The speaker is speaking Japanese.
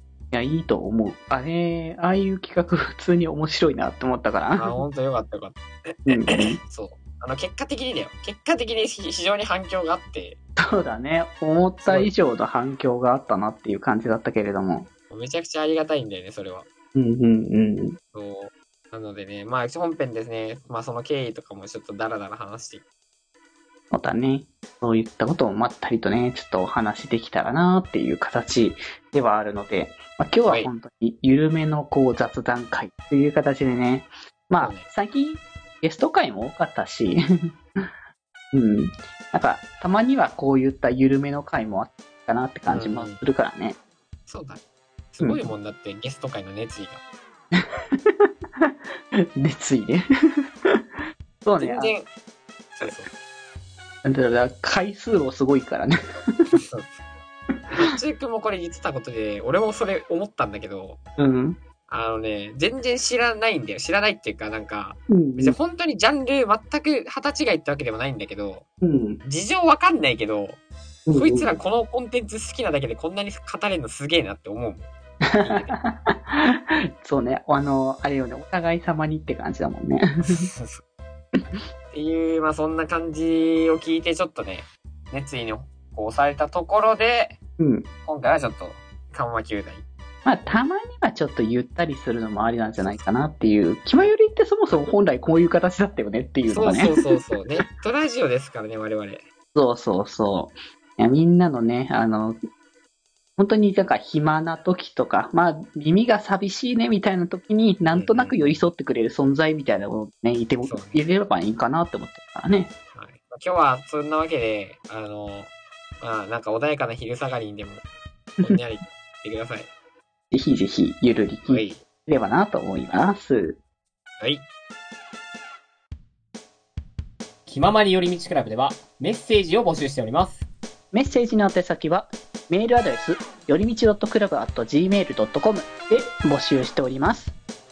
や、いいと思う。あれ、ああいう企画普通に面白いなって思ったか あ、ら。ほんとよかったよかった。うんそう。あの、結果的にだよ。結果的に非非常に反響があって、そうだね。思った以上の反響があったなっていう感じだったけれども。めちゃくちゃありがたいんだよね、それは。うんうんうん。そう。なのでね、まあ本編ですね、まあその経緯とかもちょっとダラダラ話していそうだね。そういったことをまったりとね、ちょっとお話できたらなっていう形ではあるので、まあ、今は日いは本当に緩めのこう雑談会という形でね、まそあうね、最近ゲスト会も多かったし、 うん。なんか、たまにはこういった緩めの会もあったかなって感じもするからね。 そうだ。すごいもんだって、ゲスト界の熱意が。熱意ね。 そうね全。然、そうそう。あだから回数もすごいからね。中君もこれ言ってたことで、俺もそれ思ったんだけど、うん。あのね、全然知らないんだよ。知らないっていうか、なんか、うん別に本当にジャンル全く旗違いってわけでもないんだけど、うん。事情わかんないけど、うんこいつらこのコンテンツ好きなだけでこんなに語れるのすげえなって思うもん。そうね。あの、あれよね。お互い様にって感じだもんね。っていう、まあそんな感じを聞いて、ちょっとね、熱意にこう押されたところで、うん。今回はちょっと、緩和球大。まあ、たまにはちょっとゆったりするのもありなんじゃないかなっていう。気まよりってそもそも本来こういう形だったよねっていうのそがうね。そうそうそう。ネットラジオですからね、我々。そうそうそう。いやみんなのね、あの、本当になんか暇な時とか、まあ耳が寂しいねみたいな時になんとなく寄り添ってくれる存在みたいなものをね、いてもそうね、いれればいいかなって思ってるからね。はい、今日はそんなわけで、あの、まあなんか穏やかな昼下がりにでも、ぼんやりしてくだ さい。ぜひぜひゆるり聞はいてい。ればなと思います。はい。気ままに寄り道クラブではメッセージを募集しております。メッセージの宛先は、メールアドレス、よりみち .club.gmail.com で募集しております。